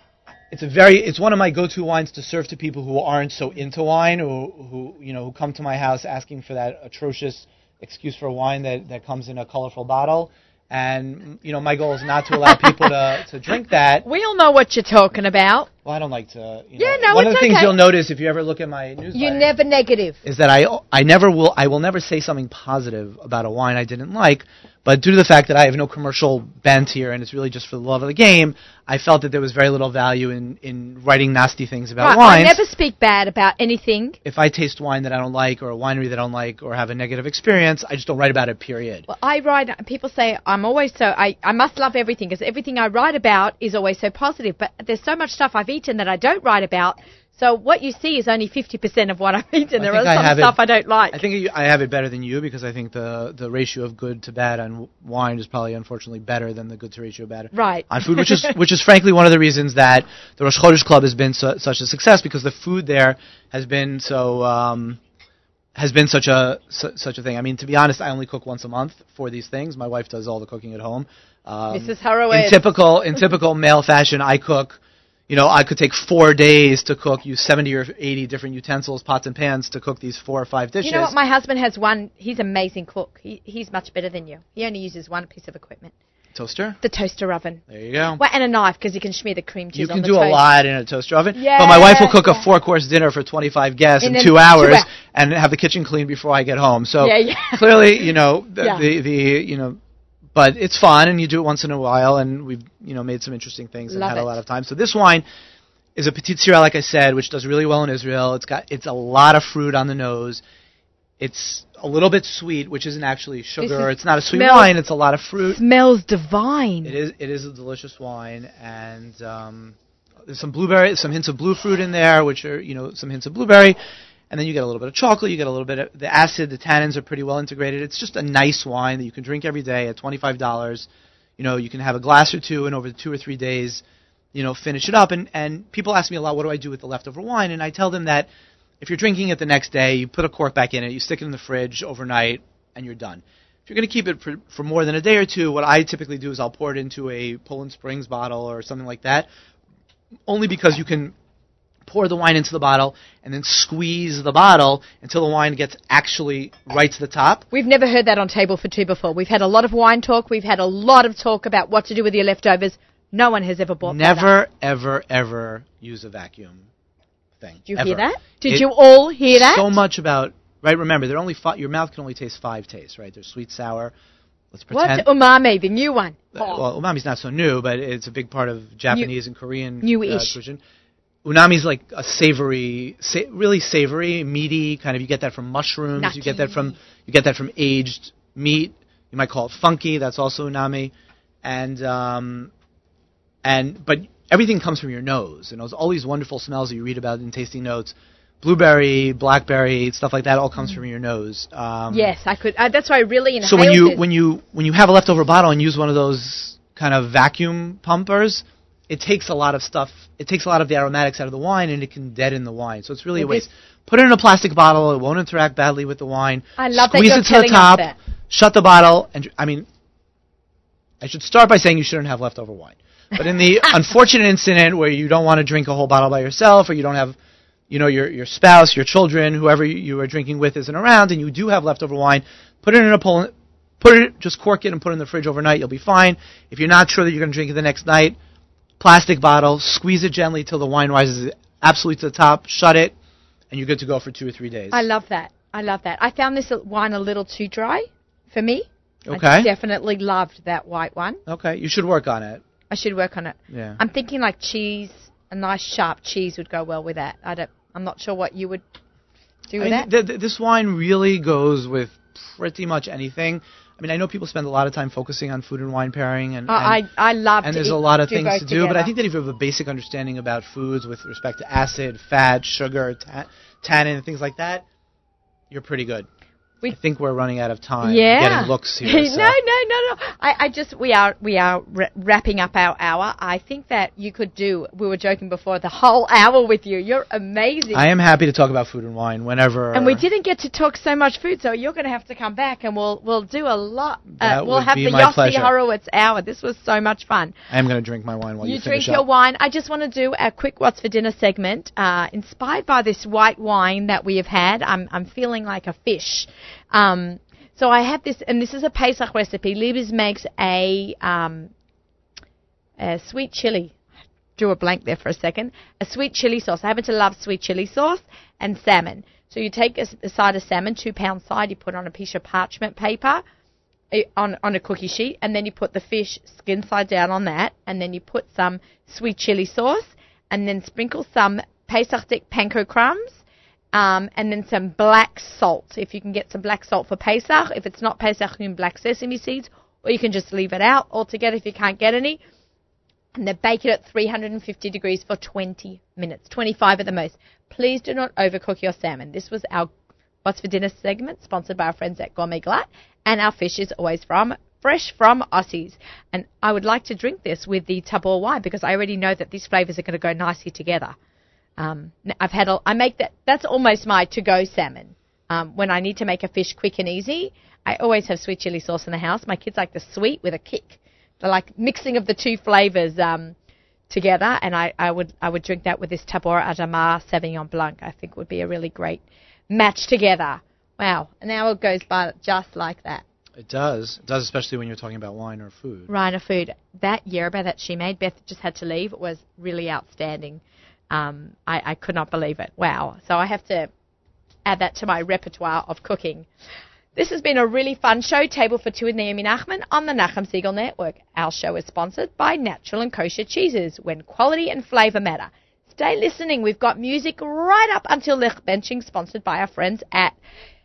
it's a very it's one of my go to wines to serve to people who aren't so into wine, who who you know who come to my house asking for that atrocious excuse for wine that that comes in a colorful bottle. And you know, my goal is not to allow people to, to drink that. We all know what you're talking about. Well, I don't like to. You Yeah, know, no, one of the things okay. you'll notice if you ever look at my newsletter You're never negative. is that I I never will I will never say something positive about a wine I didn't like, but due to the fact that I have no commercial bent here and it's really just for the love of the game, I felt that there was very little value in in writing nasty things about Right, wines. I never speak bad about anything. if I taste wine that I don't like or a winery that I don't like or have a negative experience, I just don't write about it. Period. Well, I write. People say I'm always so. I, I must love everything because everything I write about is always so positive. But there's so much stuff I've eaten that I don't write about. So what you see is only 50% of what I've eaten. I there think are I some have it- stuff I don't like. I think I have it better than you because I think the the ratio of good to bad on wine is probably unfortunately better than the good to ratio bad Right. on food, which is which is frankly one of the reasons that the Rosh Chodesh Club has been so, such a success because the food there has been so um, has been such a su- such a thing. I mean, to be honest, I only cook once a month for these things. My wife does all the cooking at home. Um, Mrs. Horowitz. in typical in typical male fashion, I cook. You know, I could take four days to cook, use 70 or 80 different utensils, pots and pans to cook these four or five dishes. you know what? My husband has one. He's an amazing cook. He, he's much better than you. He only uses one piece of equipment: Toaster? the toaster oven. There you go. Well, and a knife because you can smear the cream cheese You can do a lot in a toaster oven. Yeah, but my wife will cook yeah. a four course dinner for 25 guests In in two two hours hours. and have the kitchen clean before I get home. So Yeah, yeah. clearly, you know, the, Yeah. the, the, you know, but it's fun and you do it once in a while and we've, you know, made some interesting things and Love had a lot of time. So this wine is a Petit Syrah, like I said, which does really well in Israel. It's got, it's a lot of fruit on the nose. It's a little bit sweet, which isn't actually sugar. is- It's not a sweet smells- wine. It's a lot of fruit. Smells divine. It is. It is a delicious wine, and um, there's some blueberry, some hints of blue fruit in there, which are you know some hints of blueberry, and then you get a little bit of chocolate. You get a little bit of the acid. The tannins are pretty well integrated. It's just a nice wine that you can drink every day at twenty five dollars. You know, you can have a glass or two, and over two or three days, you know, finish it up. And and people ask me a lot, what do I do with the leftover wine? And I tell them that if you're drinking it the next day, you put a cork back in it, you stick it in the fridge overnight, and you're done. If you're going to keep it for, for more than a day or two, what I typically do is I'll pour it into a Poland Springs bottle or something like that, only because you can pour the wine into the bottle and then squeeze the bottle until the wine gets actually right to the top. We've never heard that on Table for Two before. We've had a lot of wine talk. We've had a lot of talk about what to do with your leftovers. No one has ever bought that. Never, ever, ever use a vacuum thing. Did you ever. hear that? Did It- you all hear that? So much about right. Remember, there only fi- your mouth can only taste five tastes. Right? There's sweet, sour. Let's pretend. What's umami, the new one? Uh, well, umami's not so new, but it's a big part of Japanese and Korean New-ish. uh, cuisine. Umami's like a savory, sa- really savory, meaty kind of. You get that from mushrooms. You get that from you get that from aged meat. You might call it funky. That's also umami, and um, and but everything comes from your nose. And those all these wonderful smells that you read about in tasting notes, blueberry, blackberry, stuff like that, all comes from your nose. Um, yes, I could. Uh, that's why I really inhaled so when you this. when you when you have a leftover bottle and use one of those kind of vacuum pumpers, it takes a lot of stuff. It takes a lot of the aromatics out of the wine, and it can deaden the wine. So it's really a waste. Put it in a plastic bottle. It won't interact badly with the wine. I love that Squeeze you're it to the top. Shut the bottle, and I mean, I should start by saying you shouldn't have leftover wine. But in the unfortunate incident where you don't want to drink a whole bottle by yourself, or you don't have, you know, your your spouse, your children, whoever you- are drinking with isn't around, and you do have leftover wine, put it in a pull, put it, just cork it and put it in the fridge overnight. You'll be fine. If you're not sure that you're going to drink it the next night, plastic bottle, squeeze it gently till the wine rises absolutely to the top. Shut it, and you're good to go for two or three days. I love that. I love that. I found this wine a little too dry for me. I Okay. definitely loved that white one. okay, you should work on it. I should work on it. Yeah. I'm thinking like cheese, a nice sharp cheese would go well with that. I don't. I'm not sure what you would do I with mean, that. th- th- this wine really goes with pretty much anything. I mean, I know people spend a lot of time focusing on food and wine pairing, and, oh, I and, I love. and there's eat- a lot of things to do. But I think that if you have a basic understanding about foods with respect to acid, fat, sugar, ta- tannin, and things like that, you're pretty good. We- I think we're running out of time. Yeah. Getting looks here. no, so- no, no, no. I, I just we are we are ra- wrapping up our hour. I think that you could do. We were joking before the whole hour with you. You're amazing. I am happy to talk about food and wine whenever. and we didn't get to talk so much food, so you're going to have to come back, and we'll we'll do a lot. Uh, we'll have the Yossi pleasure. Horowitz hour. This was so much fun. I am going to drink my wine while you, you drink your up. wine. I just want to do a quick "What's for Dinner" segment, uh, inspired by this white wine that we have had. I'm I'm feeling like a fish. Um, so I have this, and this is a Pesach recipe. Lieber's makes a um, a sweet chili. Drew a blank there for a second. A sweet chili sauce. I happen to love sweet chili sauce and salmon. So you take a side of salmon, two pound side. You put on a piece of parchment paper eh, on on a cookie sheet, and then you put the fish skin side down on that, and then you put some sweet chili sauce, and then sprinkle some Pesach panko crumbs, um, and then some black salt. If you can get some black salt for Pesach, if it's not Pesach, you can black sesame seeds, or you can just leave it out altogether if you can't get any. And then bake it at 350 degrees for 20 minutes, 25 at the most. Please do not overcook your salmon. This was our What's for Dinner segment, sponsored by our friends at Gourmet Glatt, and our fish is always from fresh from Aussies. And I would like to drink this with the Tabor wine because I already know that these flavors are going to go nicely together. Um, I've had a, I make that that's almost my to-go salmon. Um, when I need to make a fish quick and easy, I always have sweet chili sauce in the house. My kids like the sweet with a kick. They like mixing of the two flavors um, together, and I, I would I would drink that with this Tabor Adama Sauvignon Blanc. I think would be a really great match together. Wow, an hour goes by just like that. It does. It does, especially when you're talking about wine or food. Rhino food. That yerba that she made, Beth just had to leave, was really outstanding. Um, I, I could not believe it. Wow. So I have to add that to my repertoire of cooking. This has been a really fun show, Table for Two with Naomi Nachman on the Nachum Segal Network. Our show is sponsored by Natural and Kosher Cheeses, when quality and flavor matter. Stay listening. We've got music right up until Licht Benching, sponsored by our friends at